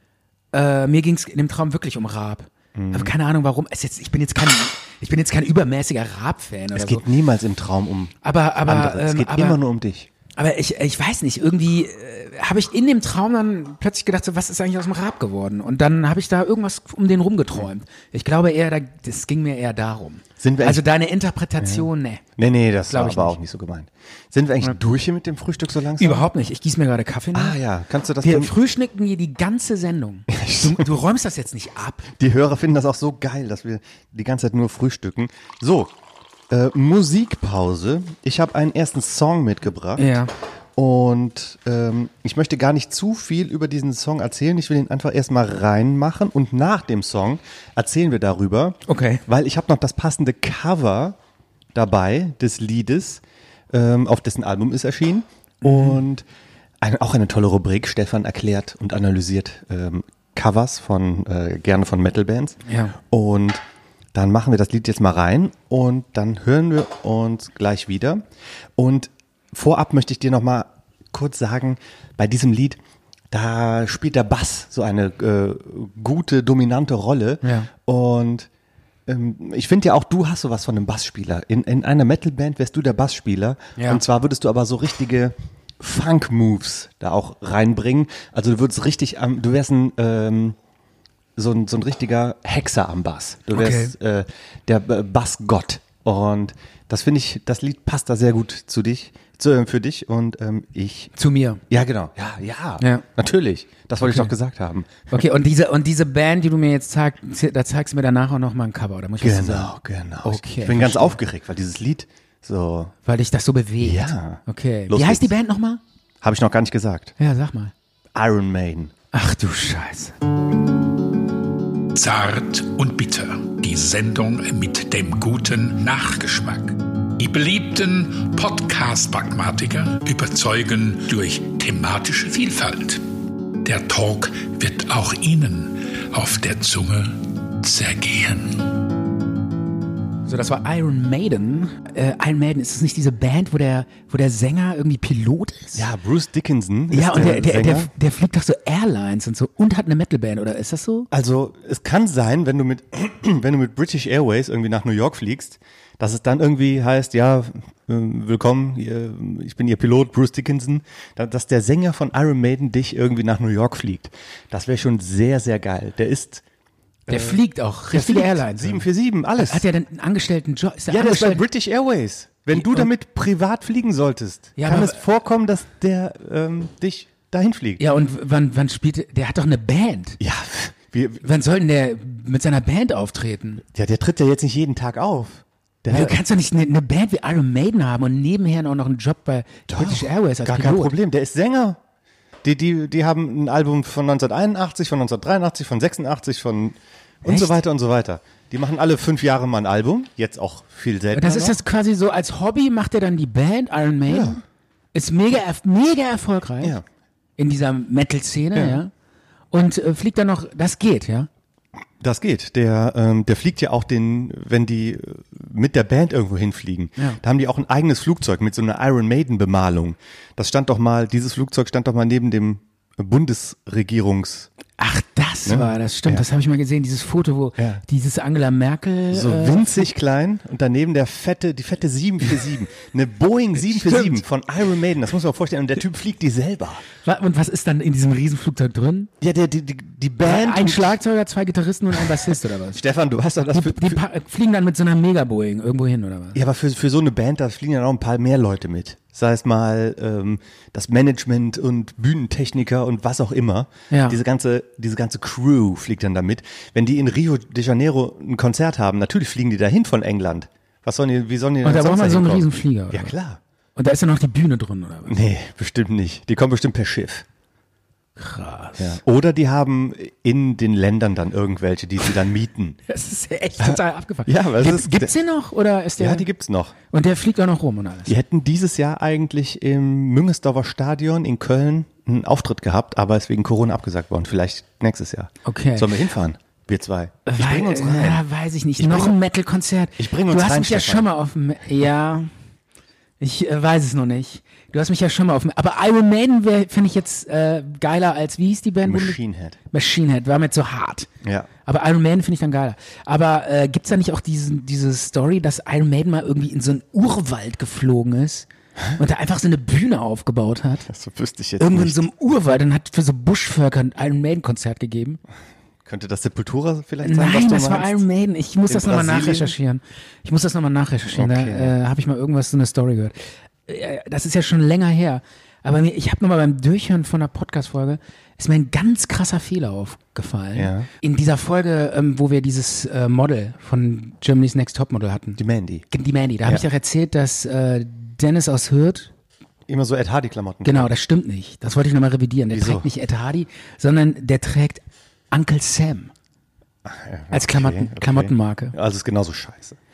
äh, mir ging es in dem Traum wirklich um Raab. Mhm. Aber keine Ahnung warum. Es ist jetzt, ich bin jetzt kein, ich bin jetzt kein übermäßiger Raab-Fan oder es so. geht niemals im Traum um Aber, aber, andere. es ähm, geht aber, immer nur um dich. aber ich, ich weiß nicht, irgendwie äh, habe ich in dem Traum dann plötzlich gedacht, so, was ist eigentlich aus dem Raab geworden? Und dann habe ich da irgendwas um den rumgeträumt. Ich glaube eher, da, das ging mir eher darum. Sind wir also eigentlich- deine Interpretation, ne. Nee, nee, das war aber Glaub ich auch nicht so gemeint. Sind wir eigentlich durch hier mit dem Frühstück so langsam? Überhaupt nicht. Ich gieße mir gerade Kaffee. nach. Ah ja, kannst du das Wir denn- frühschnicken hier die ganze Sendung. Du, du räumst das jetzt nicht ab. Die Hörer finden das auch so geil, dass wir die ganze Zeit nur frühstücken. So, äh, Musikpause. Ich habe einen ersten Song mitgebracht. Ja. Und ähm, ich möchte gar nicht zu viel über diesen Song erzählen. Ich will ihn einfach erstmal reinmachen und nach dem Song erzählen wir darüber. Okay. Weil ich habe noch das passende Cover dabei des Liedes, ähm, auf dessen Album ist erschienen. Mhm. Und ein, auch eine tolle Rubrik. Stefan erklärt und analysiert ähm, Covers von äh, gerne von Metal-Bands. Ja. Und dann machen wir das Lied jetzt mal rein und dann hören wir uns gleich wieder. Und vorab möchte ich dir noch mal kurz sagen, bei diesem Lied, da spielt der Bass so eine äh, gute, dominante Rolle. Ja. Und ähm, ich finde ja auch, du hast sowas von einem Bassspieler. In, in einer Metalband wärst du der Bassspieler. Ja. Und zwar würdest du aber so richtige Funk-Moves da auch reinbringen. Also du würdest richtig am, du wärst ein, ähm, so ein, so ein richtiger Hexer am Bass. Du wärst äh, der B- Bassgott. Und Das finde ich, das Lied passt da sehr gut zu dich, zu, äh, für dich und ähm, ich. Zu mir. Ja, genau. Ja, ja. Ja. Natürlich. Das wollte ich doch gesagt haben. Okay, und diese, und diese Band, die du mir jetzt zeigst, da zeigst du mir danach auch nochmal ein Cover, oder muss ich was zu sagen? Genau, genau. Okay, ich bin ganz aufgeregt, weil dieses Lied so Weil dich das so bewegt. Ja. Okay. Los Wie heißt die geht's. Band nochmal? habe ich noch gar nicht gesagt. Ja, sag mal. Iron Maiden. Ach du Scheiße. Zart und bitter. Die Sendung mit dem guten Nachgeschmack. Die beliebten Podcast-Pragmatiker überzeugen durch thematische Vielfalt. Der Talk wird auch Ihnen auf der Zunge zergehen. So, das war Iron Maiden. Äh, Iron Maiden, ist das nicht diese Band, wo der, wo der Sänger irgendwie Pilot ist? Ja, Bruce Dickinson. Ist Ja, und der, der, Sänger. der, der fliegt doch so Airlines und so und hat eine Metalband, oder ist das so? Also es kann sein, wenn du mit wenn du mit British Airways irgendwie nach New York fliegst, dass es dann irgendwie heißt, ja, ähm, willkommen, ihr- ich bin ihr Pilot Bruce Dickinson, da- dass der Sänger von Iron Maiden dich irgendwie nach New York fliegt. Das wäre schon sehr sehr geil. Der ist Der fliegt auch. Richtige Äh, fliegt Airlines. 747, alles. Hat er denn einen angestellten Job? Ist der ja, der ist bei angestellt? British Airways. Wenn du Und- damit privat fliegen solltest, Ja, kann aber- es vorkommen, dass der ähm, dich dahin fliegt. ja, und w- wann, wann spielt Der hat doch eine Band. ja. Wir, Wann soll denn der mit seiner Band auftreten? ja, der tritt ja jetzt nicht jeden Tag auf. Der, Du kannst doch nicht eine, eine Band wie Iron Maiden haben und nebenher auch noch einen Job bei British Airways als Gar Pilot. kein Problem, der ist Sänger. Die, die, die haben ein Album von 1981, von 1983, von 86, von und so Echt? weiter und so weiter. Die machen alle fünf Jahre mal ein Album, jetzt auch viel Und seltener. das ist noch. das quasi so, als Hobby macht er dann die Band Iron Maiden. Ist mega, erf- mega erfolgreich Ja. in dieser Metal-Szene, ja. Ja. Und äh, fliegt dann noch, das geht, ja. Das geht. Der, ähm, der fliegt ja auch den, wenn die äh, mit der Band irgendwo hinfliegen. Ja. Da haben die auch ein eigenes Flugzeug mit so einer Iron Maiden Bemalung. Das stand doch mal, dieses Flugzeug stand doch mal neben dem Bundesregierungs Ach, das war das, stimmt. Das habe ich mal gesehen, dieses Foto, wo Ja. dieses Angela Merkel. So äh, winzig klein und daneben der fette, die fette 747. Eine Boeing 747 von Iron Maiden, das muss man sich vorstellen. Und der Typ fliegt die selber. wa- und was ist dann in diesem Riesenflugzeug drin? Ja, der, die, die, die Band. ein Schlagzeuger, zwei Gitarristen und ein Bassist oder was? Stefan, du hast doch das Die, für, die für, pa- fliegen dann mit so einer Mega-Boeing irgendwo hin oder was? Ja, aber für, für so eine Band, da fliegen ja noch ein paar mehr Leute mit. Sei es mal ähm, das Management und Bühnentechniker und was auch immer. Ja. Diese, ganze, diese ganze Crew fliegt dann damit. Wenn die in Rio de Janeiro ein Konzert haben, natürlich fliegen die dahin von England. Was sollen die, wie sollen die Und da sonst braucht man so einen dahin kommen? Riesenflieger, oder? Ja, klar. Und da ist dann noch die Bühne drin oder was? Nee, bestimmt nicht. Die kommen bestimmt per Schiff. Krass. Oder die haben in den Ländern dann irgendwelche, die sie dann mieten. Das ist echt total abgefahren. Ja, aber es Gibt, ist- gibt's den noch oder ist der? Ja, die gibt's noch. und der fliegt auch noch rum und alles. Die hätten dieses Jahr eigentlich im Müngesdorfer Stadion in Köln einen Auftritt gehabt, aber ist wegen Corona abgesagt worden. Vielleicht nächstes Jahr. Okay. äh, Sollen wir hinfahren? Wir zwei. Ich Wei- bringe uns rein. Ja, weiß ich nicht. Ich noch bring- ein Metal-Konzert. Ich bring uns Du hast rein, mich ja Stefan. schon mal auf dem. Ja. Ich äh, weiß es noch nicht. Du hast mich ja schon mal auf dem. Aber Iron Maiden finde ich jetzt äh, geiler als wie hieß die Band? Machine Head. Machine Head war mir zu hart. Ja. Aber Iron Maiden finde ich dann geiler. Aber äh, gibt's da nicht auch diesen, diese Story, dass Iron Maiden mal irgendwie in so einen Urwald geflogen ist und da einfach so eine Bühne aufgebaut hat? Das wüsste ich jetzt Irgendwo in nicht. so einem Urwald und hat für so Buschvölker ein Iron Maiden-Konzert gegeben. Könnte das Sepultura vielleicht sein, was Nein, du das war meinst? Iron Maiden. Ich muss In das nochmal Brasilien? nachrecherchieren. Ich muss das nochmal nachrecherchieren. Da Okay. äh, habe ich mal irgendwas so eine Story gehört. Äh, das ist ja schon länger her. Aber mir, ich habe nochmal beim Durchhören von einer Podcast-Folge, ist mir ein ganz krasser Fehler aufgefallen. Ja. In dieser Folge, ähm, wo wir dieses äh, Model von Germany's Next Topmodel hatten. Die Mandy. Die Mandy, da habe Ja. ich ja erzählt, dass äh, Dennis aus Hürth Immer so Ed Hardy-Klamotten. Genau, das stimmt nicht. Das wollte ich nochmal revidieren. Der Wieso? trägt nicht Ed Hardy, sondern der trägt Uncle Sam. Ah, Als Klamotten, Klamottenmarke. Also ist genauso scheiße.